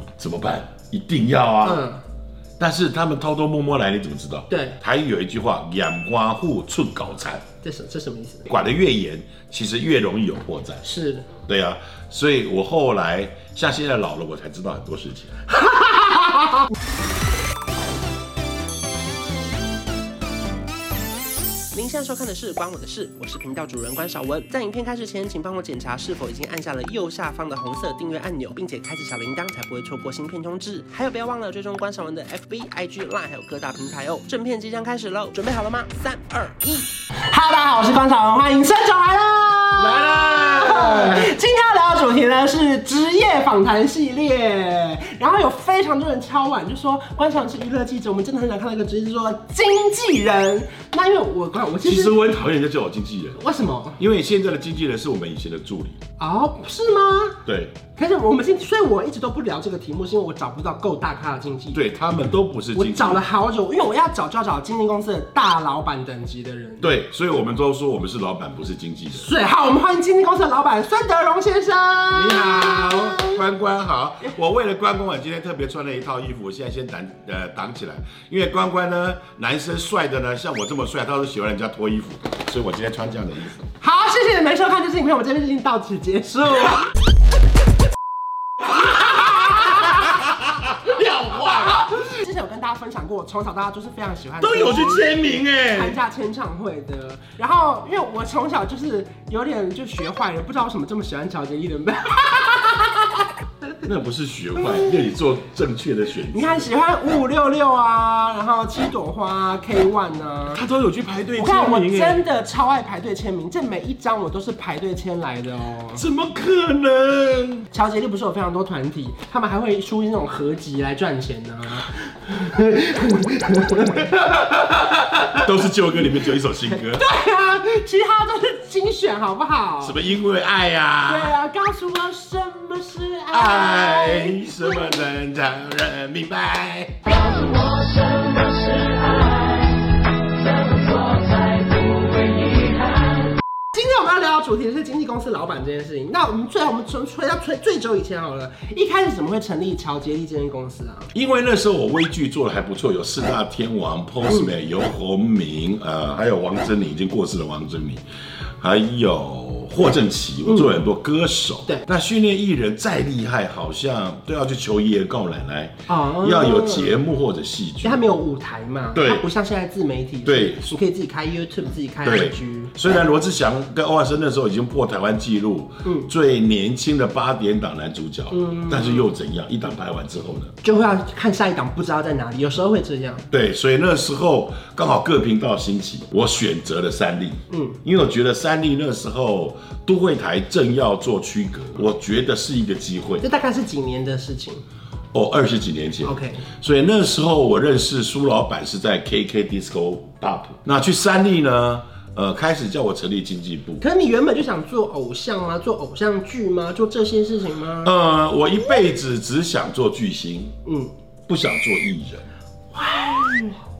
怎么办？一定要啊！嗯，但是他们偷偷摸摸来，你怎么知道？对台语有一句话“眼光户出搞惨这什这什么意思”，？管得越严，其实越容易有破绽。是，对啊，所以我后来像现在老了，我才知道很多事情。您现在收看的是《关我的事》，我是频道主人关少文。在影片开始前，请帮我检查是否已经按下了右下方的红色订阅按钮，并且开启小铃铛，才不会错过新片通知。还有，不要忘了追踪关少文的 FB、IG、Line，还有各大平台哦。正片即将开始喽，准备好了吗？三、二、一！Hello，大家好，我是关少文，欢迎三长来啦！来啦！ 今天要聊的主题呢是职业访谈系列，然后有非常多人敲碗就说，观赏是娱乐记者，我们真的很想看到一个职业，就是说经纪人。那因为我观我其其实实我很讨厌人家叫我经纪人，哦为什么？因为现在的经纪人是我们以前的助理。哦，是吗？对，可是我们现，所以我一直都不聊这个题目，是因为我找不到够大咖的经纪人。对他们都不是我经纪找了人。好久，因为我要找就要找经纪公司的大老板等级的人。对，所以我们都说我们是老板，不是经纪人。所以好，我们欢迎经纪公司的老板孙德荣先生。你好，关关好。我为了关关，我今天特别穿了一套衣服，我现在先挡呃挡起来，因为关关呢，男生帅的呢，像我这么帅，他都喜欢人家脱衣服，所以我今天穿这样的衣服。好，谢谢你们收看这支影片，我们这边已经到此结束。 廖化之前有跟大家分享过，我从小到大就是非常喜欢都有去签名参哎，加签唱会的。然后，因为我从小就是有点就学坏了，不知道为什么这么喜欢乔杰伊的妹。那不是学坏，要你做正确的选 你择。看，喜欢五五六六啊，然后七朵花、K One 啊。 他都有去排队我看我签名哎，真的超爱排队签名，这每一张我都是排队签来的哦。怎么可能？乔杰利不是有非常多团体，他们还会出那种合集来赚钱呢、 都是旧歌里面只有一首新歌，对啊，其他都是精选，好不好？什么因为爱呀、对啊，告诉我什么是啊爱。爱什么能让人明白？问我什么是爱，怎么做才不会遗憾？ 今天我们要聊的主题是经纪公司老板这件事情。那我们最好我们从推到最最久以前好了，一开始怎么会成立乔杰利这间公司啊？因为那时候我微剧做的还不错，有四大天王嗯 Postman、游鸿明，呃，还有王珍妮已经过世的王珍妮，还有霍正奇，我做了很多歌手。嗯对那训练艺人再厉害，好像都要去求爷爷告奶奶，哦要有节目或者戏因剧为它。没有舞台嘛，对它不像现在自媒体，对你可以自己开 YouTube，自己开对 IG，，虽然罗志祥跟欧阳生那时候已经破台湾纪录，嗯最年轻的八点档男主角，但是又怎样？一档拍完之后呢？就会要看下一档不知道在哪里，有时候会这样。对，所以那时候刚好各频道兴起，我选择了三立，嗯，因为我觉得三立那时候都会台正要做区隔，嗯我觉得是一个机会这。大概是几年的事情哦，二十几年前？OK，所以那时候我认识苏老板是在 KK Disco Pub，那去三立呢，呃，开始叫我成立经济部。可是你原本就想做偶像吗？做偶像剧吗？做这些事情吗？呃，我一辈子只想做巨星，嗯，不想做艺人。